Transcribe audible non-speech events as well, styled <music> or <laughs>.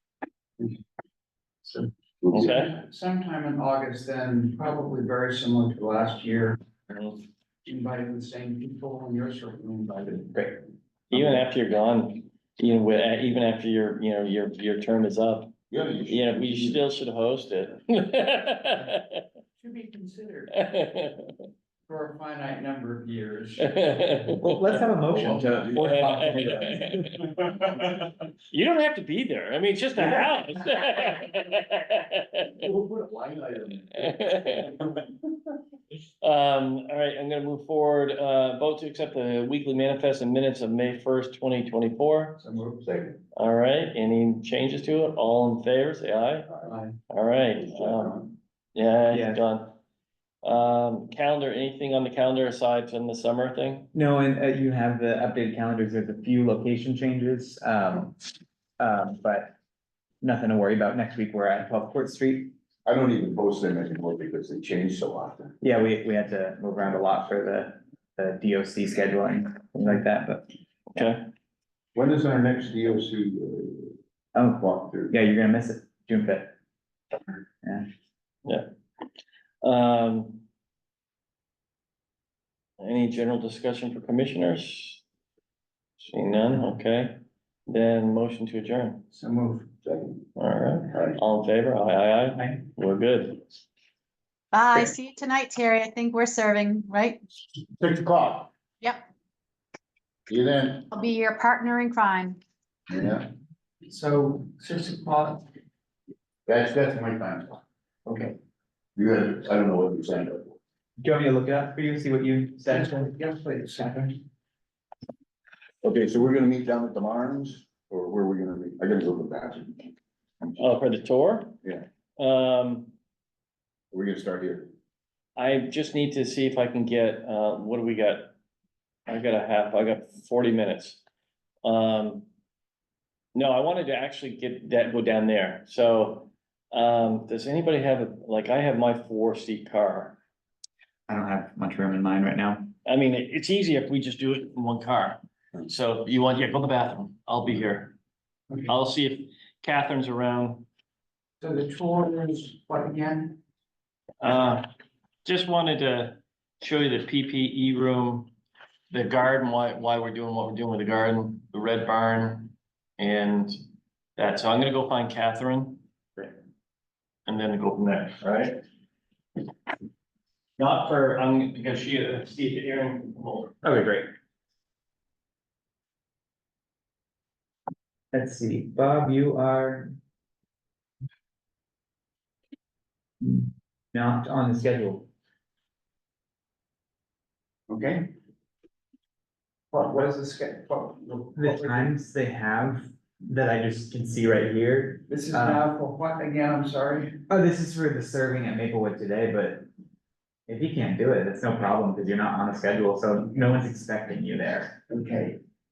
okay. Sometime in August, then probably very similar to last year, Mhm. inviting the same people and you're certainly invited. Great. Even after you're gone, you know, with- uh, even after your, you know, your, your term is up, Yeah. you you know, we should- still should host it. To be considered for a finite number <laughs> of years. Well, let's have a motion to. You don't have to be there, I mean, it's just a house. We'll put a line item. <laughs> Um, all right, I'm gonna move forward, uh, vote to accept the weekly manifest and minutes of May first, twenty twenty-four. So move second. All right, any changes to it? All in favor, say aye. Aye. All right, um, yeah, Yeah. it's done. Um, calendar, anything on the calendar aside from the summer thing? No, and uh, you have the updated calendars, there's a few location changes, um, um, but nothing to worry about, next week we're at twelve Court Street. I don't even post them anymore because they change so often. Yeah, we, we had to move around a lot for the, the DOC scheduling, things like that, but, Okay, When is our next DOC oh, well, walkthrough? yeah, you're gonna miss it, June fifth. um. Any general discussion for commissioners? Seeing none, okay, then motion to adjourn, So move. Second. all right, All right. all in favor, aye, aye, aye, Aye. we're good. Bye, Great. see you tonight, Terry. I think we're serving, right? Six o'clock. Yep. See you then, I'll be your partner in crime. yeah, So six o'clock, that's, that's my time. okay. You had, I don't know what you signed up for. Do you want me to look it up for you, see what you said? Yes, please, second. Okay, so we're gonna meet down at the Marnes, or where are we gonna meet? I gotta go to the bathroom. Oh, for the tour? Yeah. Um, We're gonna start here. I just need to see if I can get, uh, what do we got? I got a half, I got forty minutes. Um. No, I wanted to actually get that, go down there, so, um, does anybody have, a like, I have my four seat car. I don't have much room in mind right now. I mean, it- it's easier if we just do it in one car, so you want, yeah, go to the bathroom, I'll be here. Hmm. Okay. I'll see if Catherine's around, So the tour is what again? Uh, just wanted to show you the PPE room, the garden, why, why we're doing what we're doing with the garden, the red barn. And that, so I'm gonna go find Catherine. And then go from there, all right? Not for, um, because she, uh, Steve, Aaron, well, Okay, great. Let's see, Bob, you are. Not on the schedule. Okay. What, what is the schedule? What- The times they have that I just can see right here. This is now for what again, I'm sorry? Oh, this is for the serving at Maplewood today, but. If you can't do it, it's no problem because you're not on the schedule, so no one's expecting you there. Uh, Okay.